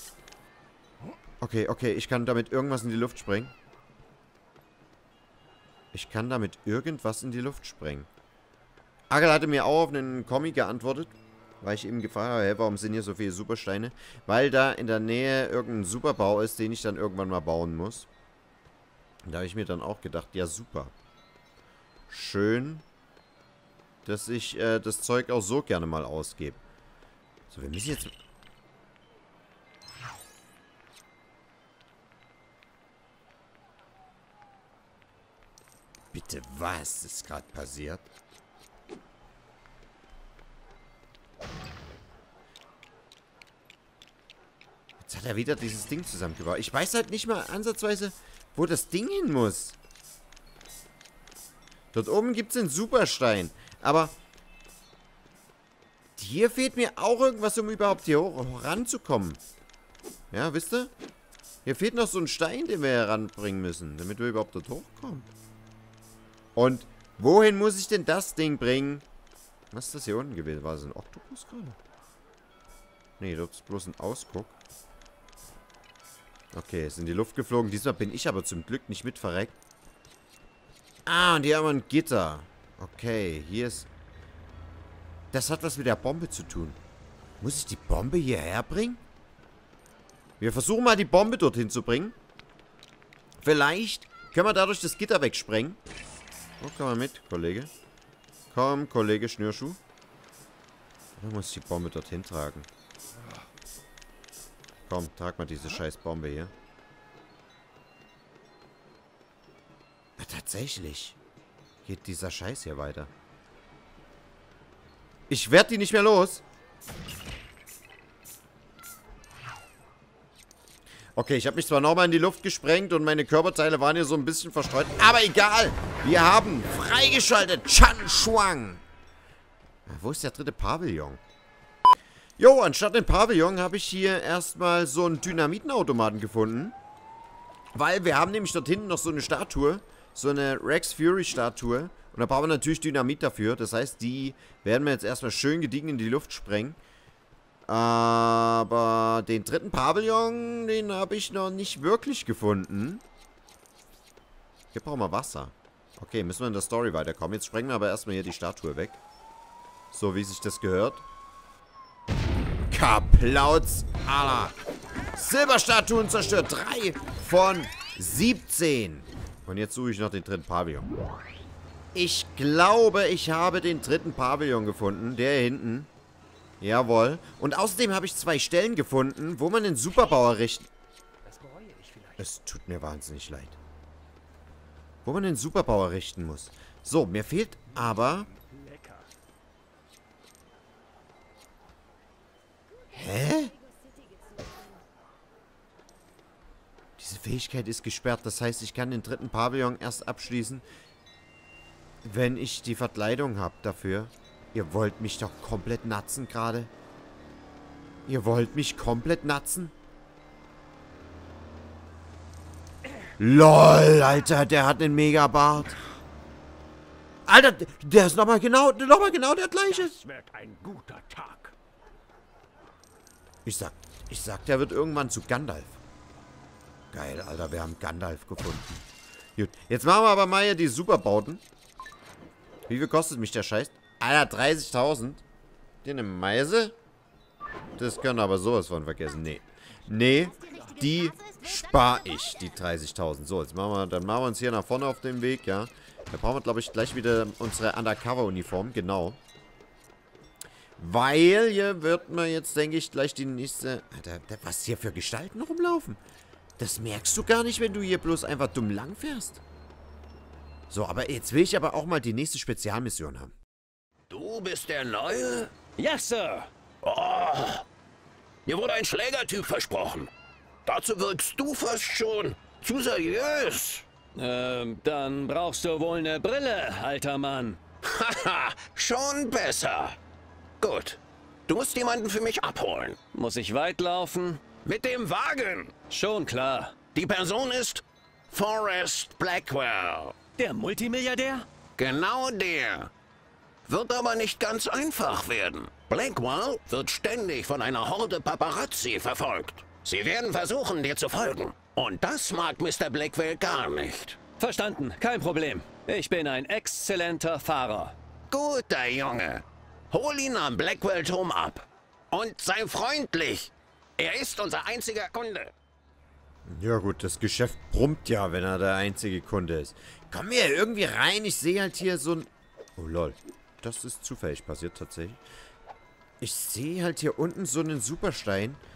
Okay, okay, ich kann damit irgendwas in die Luft sprengen. Ich kann damit irgendwas in die Luft sprengen. Agel hatte mir auch auf einen Comic geantwortet, weil ich ihm gefragt habe, hey, warum sind hier so viele Supersteine? Weil da in der Nähe irgendein Superbau ist, den ich dann irgendwann mal bauen muss. Da habe ich mir dann auch gedacht, ja super. Schön, dass ich äh, das Zeug auch so gerne mal ausgebe. So, wir müssen jetzt... Bitte, was ist gerade passiert? Hat er wieder dieses Ding zusammengebaut. Ich weiß halt nicht mal ansatzweise, wo das Ding hin muss. Dort oben gibt es den Superstein. Aber hier fehlt mir auch irgendwas, um überhaupt hier hoch ranzukommen. Ja, wisst ihr? Hier fehlt noch so ein Stein, den wir heranbringen müssen, damit wir überhaupt dort hochkommen. Und wohin muss ich denn das Ding bringen? Was ist das hier unten gewesen? War das ein Oktopus gerade? Nee, dort ist bloß ein Ausguck. Okay, ist in die Luft geflogen. Diesmal bin ich aber zum Glück nicht mit verreckt. Ah, und hier haben wir ein Gitter. Okay, hier ist... Das hat was mit der Bombe zu tun. Muss ich die Bombe hierher bringen? Wir versuchen mal die Bombe dorthin zu bringen. Vielleicht können wir dadurch das Gitter wegsprengen. Oh, komm mal mit, Kollege. Komm, Kollege Schnürschuh. Oder muss ich die Bombe dorthin tragen? Komm, trag mal diese scheiß Bombe hier. Ja, tatsächlich. Geht dieser Scheiß hier weiter. Ich werde die nicht mehr los. Okay, ich habe mich zwar nochmal in die Luft gesprengt und meine Körperteile waren hier so ein bisschen verstreut. Aber egal. Wir haben freigeschaltet. Chan Shuang. Wo ist der dritte Pavillon? Jo, anstatt den Pavillon habe ich hier erstmal so einen Dynamitenautomaten gefunden. Weil wir haben nämlich dort hinten noch so eine Statue. So eine Rex Fury Statue. Und da brauchen wir natürlich Dynamit dafür. Das heißt, die werden wir jetzt erstmal schön gediegen in die Luft sprengen. Aber den dritten Pavillon, den habe ich noch nicht wirklich gefunden. Hier brauchen wir Wasser. Okay, müssen wir in der Story weiterkommen. Jetzt sprengen wir aber erstmal hier die Statue weg. So wie sich das gehört. Kaplauz, Allah. Silberstatuen zerstört. Drei von 17. Und jetzt suche ich noch den dritten Pavillon. Ich glaube, ich habe den dritten Pavillon gefunden. Der hier hinten. Jawohl. Und außerdem habe ich zwei Stellen gefunden, wo man den Superbau errichten... Es tut mir wahnsinnig leid. Wo man den Superbau errichten muss. So, mir fehlt aber Hä? Diese Fähigkeit ist gesperrt. Das heißt, ich kann den dritten Pavillon erst abschließen, wenn ich die Verkleidung habe dafür. Ihr wollt mich doch komplett natzen gerade. Ihr wollt mich komplett natzen? LOL, Alter, der hat einen Megabart. Alter, der ist nochmal genau, nochmal genau der gleiche. Das wird ein guter Tag. Ich sag, ich sag, der wird irgendwann zu Gandalf. Geil, Alter, wir haben Gandalf gefunden. Gut, jetzt machen wir aber mal hier die Superbauten. Wie viel kostet mich der Scheiß? Alter, 30.000. Die eine Meise? Das können aber sowas von vergessen. Nee. Nee, die spare ich, die 30.000. So, jetzt machen wir, dann machen wir uns hier nach vorne auf den Weg, ja. Da brauchen wir, glaube ich, gleich wieder unsere Undercover-Uniform, genau. Weil hier wird man jetzt, denke ich, gleich die nächste... Alter, was hier für Gestalten rumlaufen? Das merkst du gar nicht, wenn du hier bloß einfach dumm lang fährst. So, aber jetzt will ich aber auch mal die nächste Spezialmission haben. Du bist der Neue? Ja, Sir. Oh, mir wurde ein Schlägertyp versprochen. Dazu wirkst du fast schon zu seriös. Ähm, dann brauchst du wohl eine Brille, alter Mann. Haha, schon besser. Gut, du musst jemanden für mich abholen. Muss ich weit laufen? Mit dem Wagen. Schon klar. Die Person ist Forrest Blackwell. Der Multimilliardär? Genau der. Wird aber nicht ganz einfach werden. Blackwell wird ständig von einer Horde Paparazzi verfolgt. Sie werden versuchen, dir zu folgen. Und das mag Mr. Blackwell gar nicht. Verstanden, kein Problem. Ich bin ein exzellenter Fahrer. Guter Junge. Hol ihn am Blackwell-Turm ab. Und sei freundlich. Er ist unser einziger Kunde. Ja gut, das Geschäft brummt ja, wenn er der einzige Kunde ist. Kommen wir irgendwie rein. Ich sehe halt hier so ein... Oh lol. Das ist zufällig passiert tatsächlich. Ich sehe halt hier unten so einen Superstein.